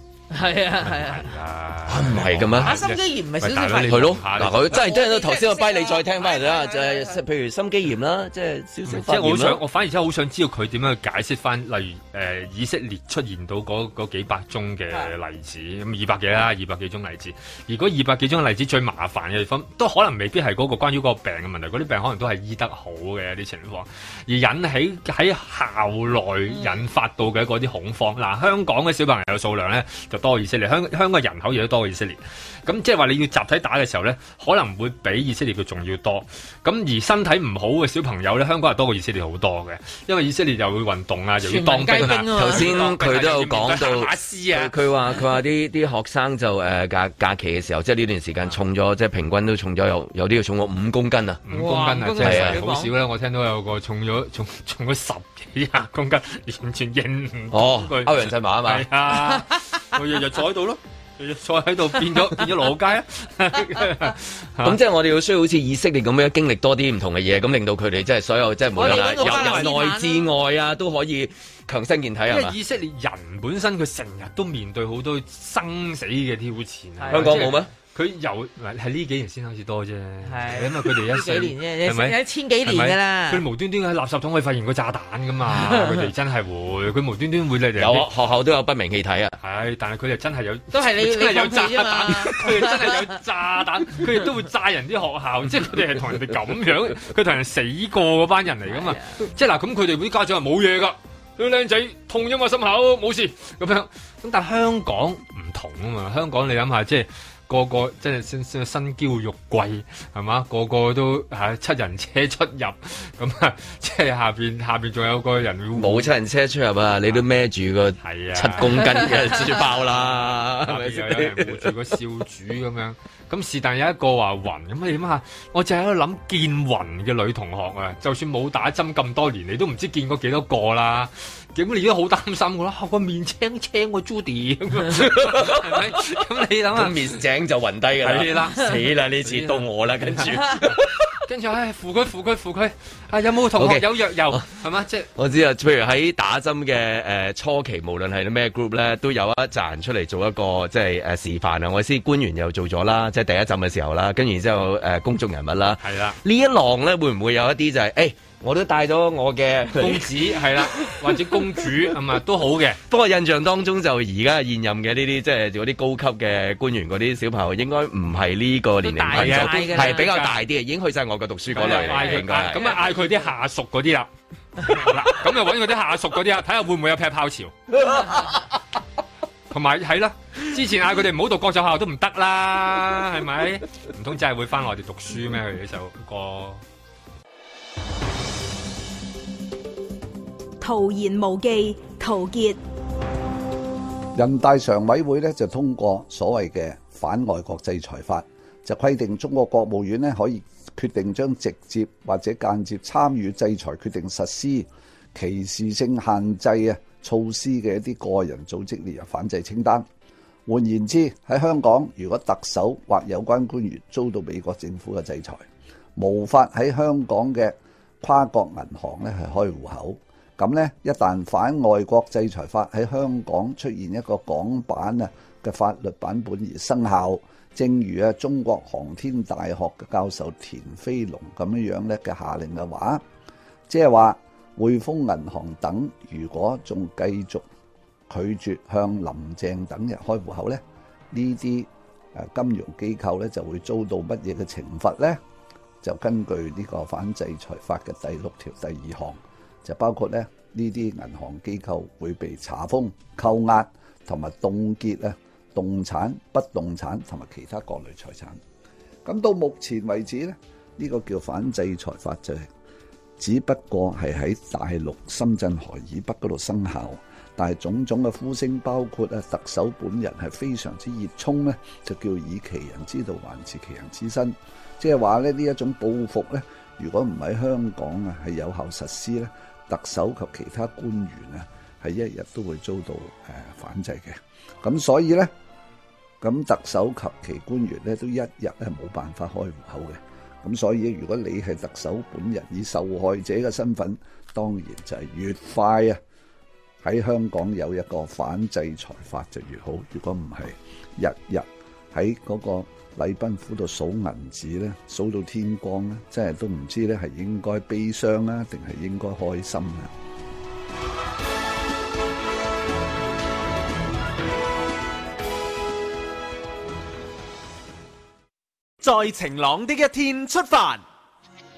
係啊係啊，啊，唔係嘅咩？啊心肌炎唔係喂少大少佬發你係咯，下嗱佢你真係真係我哋頭先個真係 by 你再聽翻嚟啦，識啊就係譬如心肌炎啦，即係少少嗯即發係我好炎啦想，我反而真係好想知道佢點樣去解釋翻，例如誒、呃以色列出現到嗰嗰幾百宗嘅例子，咁二百幾啦，二百幾宗例子。而嗰二百幾宗例子最麻煩嘅地方，都可能未必係嗰個關於嗰個病嘅問題，嗰啲病可能都係醫得好嘅一啲情況，而引起喺校內引發到嘅嗰啲恐慌。嗱、香港嘅小朋友數量咧就多過以色列，香香港人口亦都多過以色列。咁即係話你要集體打嘅時候咧，可能會比以色列佢仲要多。咁而身體唔好嘅小朋友咧，香港係多過以色列好多嘅，因為以色列又會運動啊，又要當兵啊。頭先佢都有講到， 馬斯啊佢，佢話佢話啲啲學生就誒假假期嘅時候，即係呢段時啊間重咗，即係平均都重咗有有啲要重咗五公斤啊，五公斤啊，真係好少啦。啦！我聽到有個重咗重重咗十幾廿公斤，完全認唔到哦佢歐陽震華啊嘛係啊，佢日日坐喺度咯，日日坐喺度變咗變咗羅街啊！咁即係我哋要需要好似以色列咁樣經歷多啲唔同嘅嘢，咁令到佢哋即係所有即係無我哋論嗰個巴勒斯坦由啊由內至外啊，都可以強身健體因係為嘛？以色列人本身佢成日都面對好多生死嘅挑戰啊！香港冇咩？佢由嗱係呢幾年先開始多啫，係因為佢哋一上呢幾年啫有千幾年㗎啦係咪佢哋無端端喺垃圾桶去發現個炸彈噶嘛，佢哋真係會，佢無端端會你哋 有啊學校都有不明氣體啊！係，但係佢哋真係有，都係你佢真係有你炸放彈，佢哋屁啫嘛真係有炸彈，佢哋都會炸人啲學校，即係佢哋係同人哋咁樣，佢同人死過嗰班人嚟噶嘛，啊即係嗱，咁佢哋啲家長係冇嘢噶，啲僆仔痛啫嘛心口冇事咁樣，咁但係香港唔同啊嘛，香港你諗下即係。個個即係先先身嬌肉貴係嘛？個個都係七人車出入咁啊！即係下邊下邊仲有個人冇七人車出入啊，你都孭住 個係啊七公斤 嘅書包 啦，係咪啊有人先護？住個少主咁樣，咁是但有一個話暈，咁你諗下，我就喺度諗見暈嘅女同學啊，就算冇打針咁多年，你都唔知見過幾多個啦。咁你都好擔心噶啦，啊個面青青個 Judy 咁樣， 係咪？咁你諗下咁。面井就暈低㗎啊啦，啊 係啦死啦！呢次到我啦，跟住。跟住唉，扶佢扶佢扶佢，啊有冇同 OK 學哦有藥油係嘛？即係 我知啊，譬如喺打針嘅誒初期，無論係咩 group 咧，都有一陣出嚟做一個即係誒示範啊！我知官員又做咗啦，即係第一陣嘅時候啦，跟住然之後誒公眾人物啦，係啦，呢一浪咧會唔會有一啲就係誒我都帶咗我 嘅公子係啦，或者公主係嘛都好嘅。不過印象當中就而家現任嘅呢啲即係嗰啲高級嘅官員嗰啲小朋友應該唔係呢個年齡都大群嘅組，大嘅係比較大啲嘅，已經去晒外國讀書嗰類嚟嘅啊嗌佢應該係咁啊嗌佢啲下屬嗰 啲啦，嗱咁就揾佢啲下屬嗰啲啊，睇下會唔會有劈炮潮，同埋係啦，之前嗌佢哋唔好讀國際學校都唔得啦，係咪？唔通真係會翻內地讀書咩？佢哋就個徒言無忌，陶傑。人大常委會咧就通過所謂嘅反外國制裁法，就規定中國國務院咧可以決定將直接或者間接參與制裁決定實施歧視性限制啊措施嘅一啲個人組織列入反制清單。換言之，喺香港，如果特首或有關官員遭到美國政府嘅制裁，無法喺香港嘅跨國銀行咧係開戶口。咁咧，一旦反外國制裁法喺香港出現一個港版啊嘅法律版本而生效，正如啊中國航天大學嘅教授田飛龍咁樣樣咧嘅下令嘅話，即係話匯豐銀行等，如果仲繼續拒絕向林鄭等人開戶口咧，呢啲誒金融機構咧就會遭到乜嘢嘅懲罰咧？就根據呢個反制裁法嘅第六條第二項，就包括咧呢啲銀行機構會被查封、扣押同埋凍結啊動產、不動產同埋其他各類財產。咁到目前為止咧，呢、個叫反制裁法就係、只不過係喺大陸深圳河以北嗰度生效，但係種種嘅呼聲，包括啊特首本人係非常之熱衷呢就叫以其人之道還治其人之身，即係話咧呢一種報復呢，如果唔喺香港啊係有效實施呢，特首及其他官員啊係一日都會遭到誒、呃反制嘅，咁所以呢。咁特首及其官員咧都一日咧冇辦法開戶口嘅。咁所以如果你係特首本人以受害者嘅身份，當然就係越快啊喺香港有一個反制裁法就越好。如果唔係，日日喺嗰個禮賓府度數銀紙咧，數到天光咧，真係都唔知咧係應該悲傷啦，定係應該開心啊！在晴朗的一天出發。